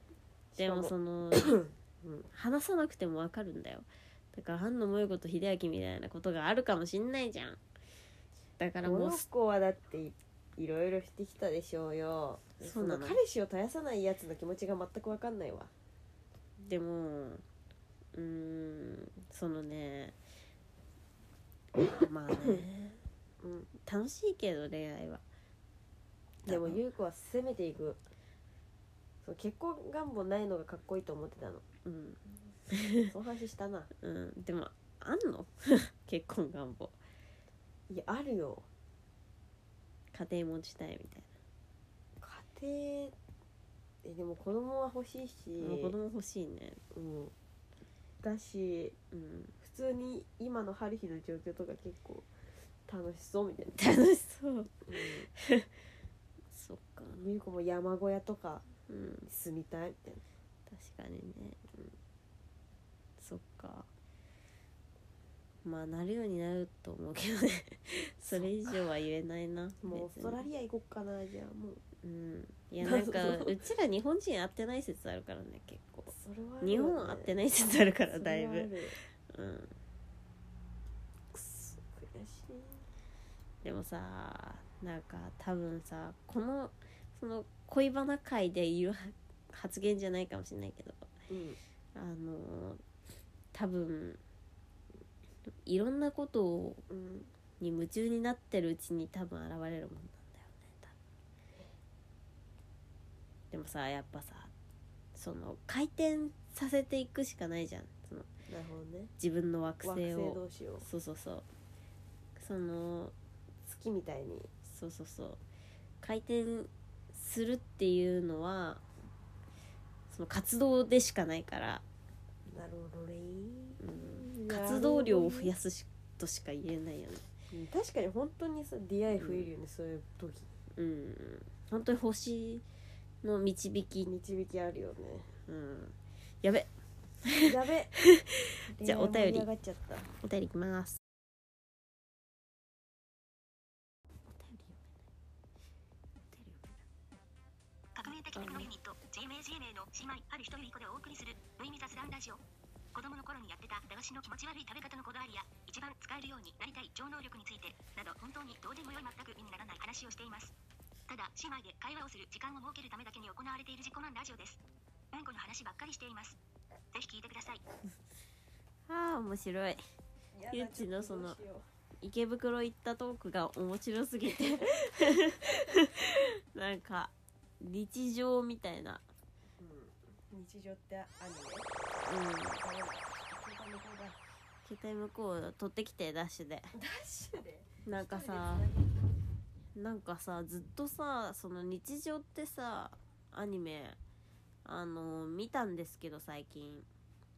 でもしかそうのん話さなくてもわかるんだよだから庵野萌子と秀明みたいなことがあるかもしんないじゃんだからこもうの子はだっていいろいろしてきたでしょうよそうなのの彼氏を絶やさないやつの気持ちが全く分かんないわでもうーんそのねまあね、うん、楽しいけど恋愛はでも多分優子は攻めていくそう結婚願望ないのがかっこいいと思ってた のうんその話したなうんでもあんの 結婚願望いやあるよ家庭持ちたいみたい家庭えでも子供は欲しいし、な、もう子供欲しいねうん、だしうん普通に今の春日の状況とか結構楽しそうみたいな楽しそうそっか優子も山小屋とかうん住みたいみたいな確かにね、うん、そっかまあなるようになると思うけど ねそれ以上は言えないなもうオース別トにラリア行こっかなじゃあもううんいや なんかうちら日本人合ってない説あるからね結構それはあるよね、日本合ってない説あるからそだれいはあるぶうんくそ悔しいでもさなんか多分さこのその恋バナ会で言うは発言じゃないかもしれないけどうんあの多分いろんなことをうんに夢中になってるうちに多分現れるもんなんだよね多分でもさやっぱさその回転させていくしかないじゃんそのなるほどね自分の惑惑星星を同士をそうそうそうその月みたいにそうそうそう回転するっていうのはその活動でしかないから、なるほどねうん、なるほどね活動量を増やすしとしか言えないよねうん確かに本当にさ出会い増えるよね、そういう時うん本当に星の導き、導きあるよ うん、やべねやべじゃあお便り恋愛盛上がっちゃったお便りいきます革命的テクノユニット GMAGMA の姉妹ある一人いい子でお送りする無意味雑談ラジオ子供の頃にやってた駄菓子の気持ち悪い食べ方のこだわりや一番使えるようになりたい超能力についてなど本当にどうでもよい全く身にならない話をしていますただ姉妹で会話をする時間を設けるためだけに行われている自己満ラジオですうんこの話ばっかりしていますぜひ聞いてくださいあー面白いゆっちのその池袋行ったトークが面白すぎて なんか日常みたいな、うん日常ってあるねうダん、メだ携帯の方が携帯向こう取ってきてダッシュでダッシュでなんかさなんかさずっとさその日常ってさアニメあの見たんですけど最近